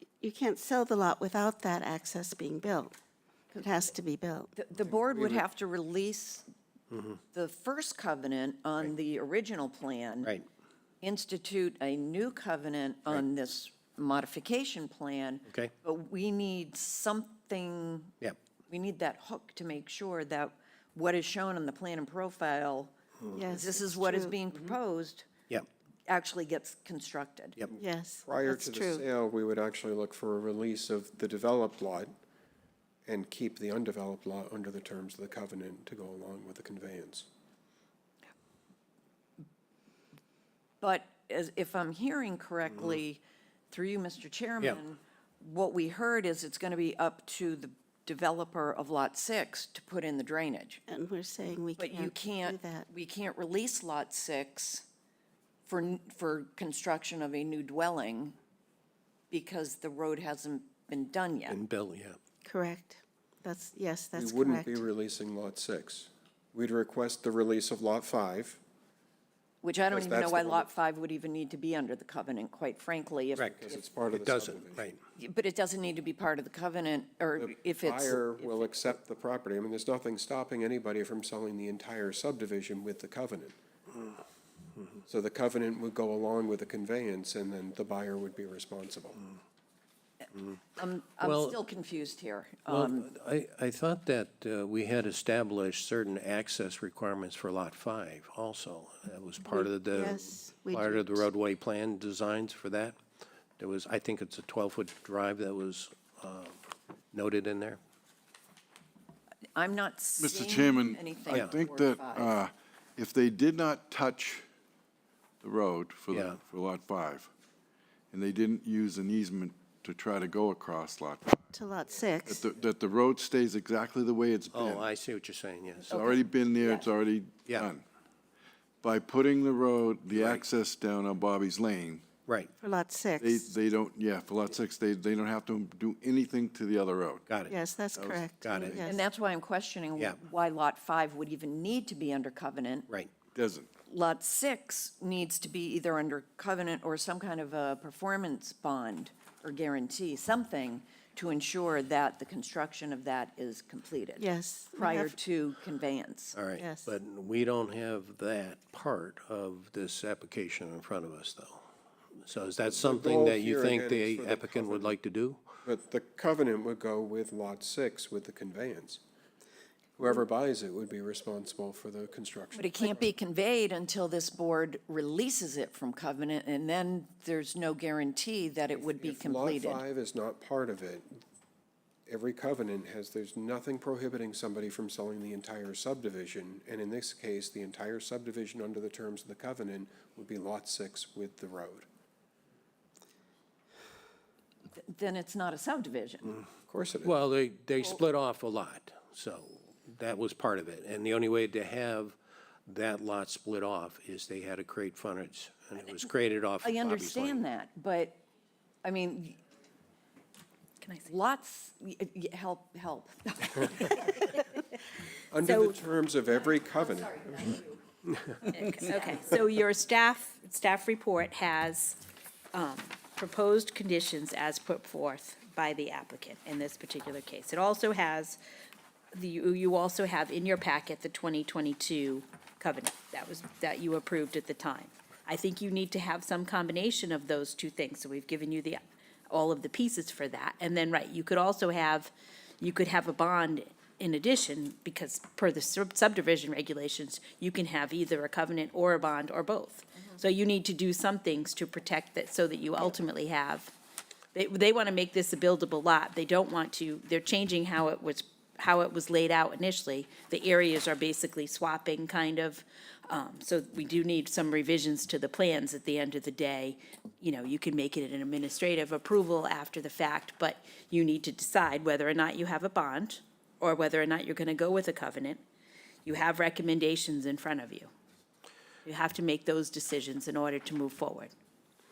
you can't sell the lot without that access being built. It has to be built. The- The board would have to release the first covenant on the original plan. Right. Institute a new covenant on this modification plan. Okay. But we need something. Yep. We need that hook to make sure that what is shown on the plan and profile, Hmm. Yes. this it's is what is true. Mm-hmm. being proposed, Yep, actually gets constructed. yep, Yes. Prior that's to the true. sale, we would actually look for a release of the developed lot and keep the undeveloped lot under the terms of the covenant to go along with the conveyance. But as, if I'm hearing correctly, Mm-hmm. through you, Mr. Chairman, what we heard is it's going to be up to the developer of Lot 6 to put in the drainage. And we're saying we But you can't do can't, that. we can't release Lot 6 for, n- for construction of a new dwelling because the road hasn't been done yet. and Bill, yeah. Correct. That's, yes, We that's wouldn't correct. be releasing Lot 6. We'd request the release of Lot 5. Which I don't Because even know that's the why one Lot 5 would even need to be under the covenant, quite frankly. if- Correct. Because it's part of It the doesn't, subdivision. right. But it doesn't need to be part of the covenant, or if it's. Buyer will accept the property. I mean, there's nothing stopping anybody from selling the entire subdivision with the covenant. Mm-hmm. So the covenant would go along with the conveyance, and then the buyer would be responsible. I'm, I'm Well- still confused here. Um, Well, I, I thought that uh, we had established certain access requirements for Lot 5 also. That was part of the, yes, we part of the did. roadway plan designs for that. There was, I think it's a 12-foot drive that was uh, noted in there. I'm not Mr. seeing Chairman, anything. I think for that five. uh, if they did not touch the road for, Yeah. the- for Lot 5, and they didn't use an easement to try to go across Lot 5, To lot that six. the, that the road stays exactly the way it's Oh, been. I see what you're saying, yes. Oh. It's already been there, it's already Yeah. done. By putting the road, the access down on Bobby's Lane, Right, For lot they, six. they don't, yeah, for Lot 6, they, they don't have to do anything to the other road. got it. Yes, that's correct. got it. Yes. And that's why I'm questioning Yeah. why Lot 5 would even need to be under covenant. Right, Doesn't. Lot 6 needs to be either under covenant or some kind of a performance bond or guarantee, something to ensure that the construction of that is completed. Yes, we Prior have- to conveyance. all right. Yes. But we don't have that part of this application in front of us, though. So is that something goal that you here think again the is for the applicant would like to do? But the covenant would go with lot six with the conveyance. Whoever buys it would be responsible for the But construction. it can't be conveyed until this board releases it from covenant, and then there's no guarantee that it would be If lot completed. five is not part of it, every covenant has, there's nothing prohibiting somebody from selling the entire subdivision. And in this case, the entire subdivision under the terms of the covenant would be lot six with the road. Then it's not a subdivision. Of course it is. Well, they, they split off a lot, so that was part of it. And the only way to have that lot split off is they had to create frontage, and it was created off of I Bobby's Lane. understand that, but, I mean, lots, y- y- help, help. Under so- the terms of every covenant. Okay, so your staff, staff report has um, proposed conditions as put forth by the applicant in this particular case. It also has, the you you also have in your packet the 2022 covenant that was, that you approved at the time. I think you need to have some combination of those two things, so we've given you the, all of the pieces for that. And then, right, you could also have, you could have a bond in addition, because per the sub- subdivision regulations, you can have either a covenant or a bond or both. So you need to do some things to protect that, so that you ultimately have, they, they want to make this a buildable lot. They don't want to, they're changing how it was, how it was laid out initially. The areas are basically swapping, kind of. Um, So we do need some revisions to the plans at the end of the day. You know, you can make it an administrative approval after the fact, but you need to decide whether or not you have a bond or whether or not you're going to go with a covenant. You have recommendations in front of you. You have to make those decisions in order to move forward.